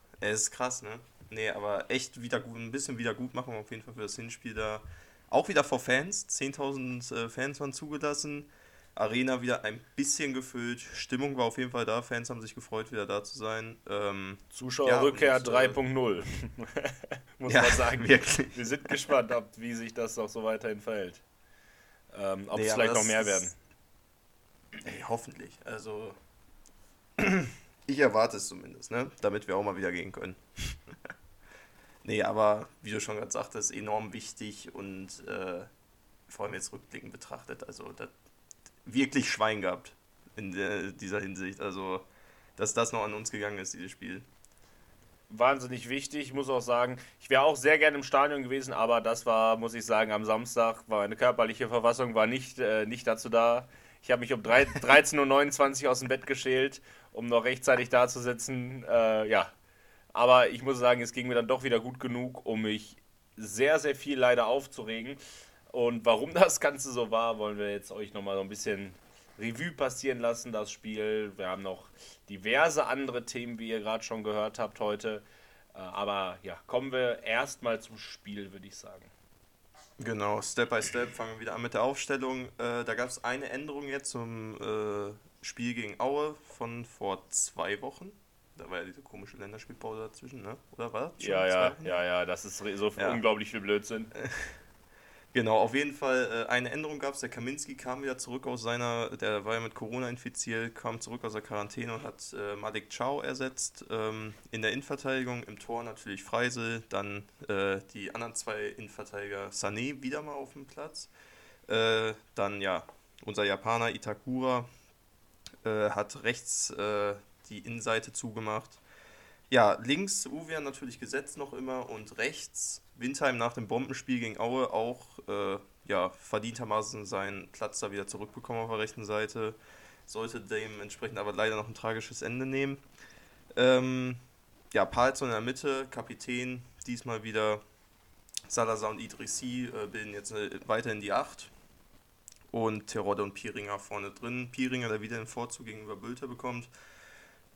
Es ist krass, ne? Nee, aber echt wieder gut, ein bisschen Wiedergutmachung auf jeden Fall für das Hinspiel da. Auch wieder vor Fans, 10.000 äh, Fans waren zugelassen. Arena wieder ein bisschen gefüllt. Stimmung war auf jeden Fall da. Fans haben sich gefreut, wieder da zu sein. Ähm, Zuschauerrückkehr Ja, und, äh, 3.0. muss Ja, man sagen. wirklich. Wir sind gespannt, ob, wie sich das auch so weiterhin verhält. Ähm, ob Nee, es vielleicht noch mehr ist- werden. ey, hoffentlich. Also, ich erwarte es zumindest, ne? Damit wir auch mal wieder gehen können. nee, aber wie du schon gerade sagtest, enorm wichtig und äh, vor allem jetzt rückblickend betrachtet, also wirklich Schwein gehabt in der, dieser Hinsicht. Also, dass das noch an uns gegangen ist, dieses Spiel. wahnsinnig wichtig. Ich muss auch sagen, ich wäre auch sehr gerne im Stadion gewesen, aber das war, muss ich sagen, am Samstag war meine körperliche Verfassung war nicht, äh, nicht dazu da. Ich habe mich um drei- 13.29 Uhr aus dem Bett geschält, um noch rechtzeitig da zu sitzen. Äh, ja, aber ich muss sagen, es ging mir dann doch wieder gut genug, um mich sehr, sehr viel leider aufzuregen. Und warum das Ganze so war, wollen wir jetzt euch nochmal so ein bisschen Revue passieren lassen, das Spiel. Wir haben noch diverse andere Themen, wie ihr gerade schon gehört habt heute. Äh, Aber ja, kommen wir erstmal zum Spiel, würde ich sagen. Genau, Step by Step fangen wir wieder an mit der Aufstellung. Äh, da gab es eine Änderung jetzt zum äh, Spiel gegen Aue von vor zwei Wochen. Da war ja diese komische Länderspielpause dazwischen, ne? Oder war das? Ja, ja, ja, ja, das ist so Ja. unglaublich viel Blödsinn. Genau, auf jeden Fall äh, eine Änderung gab es. Der Kaminski kam wieder zurück aus seiner, der war ja mit Corona infiziert, kam zurück aus der Quarantäne und hat äh, Malik Chow ersetzt. Ähm, in der Innenverteidigung, im Tor natürlich Freisel, dann äh, die anderen zwei Innenverteidiger Sané wieder mal auf dem Platz. Äh, dann ja, unser Japaner Itakura äh, hat rechts äh, die Innenseite zugemacht. Ja, links Uwe natürlich gesetzt noch immer und rechts Windheim nach dem Bombenspiel gegen Aue auch äh, ja, verdientermaßen seinen Platz da wieder zurückbekommen auf der rechten Seite. Sollte dementsprechend aber leider noch ein tragisches Ende nehmen. Ähm, ja, Palzon in der Mitte, Kapitän, diesmal wieder Salazar und Idrissi äh, bilden jetzt äh, weiterhin die Acht. Und Terodde und Piringer vorne drin. Piringer, der wieder den Vorzug gegenüber Bülter bekommt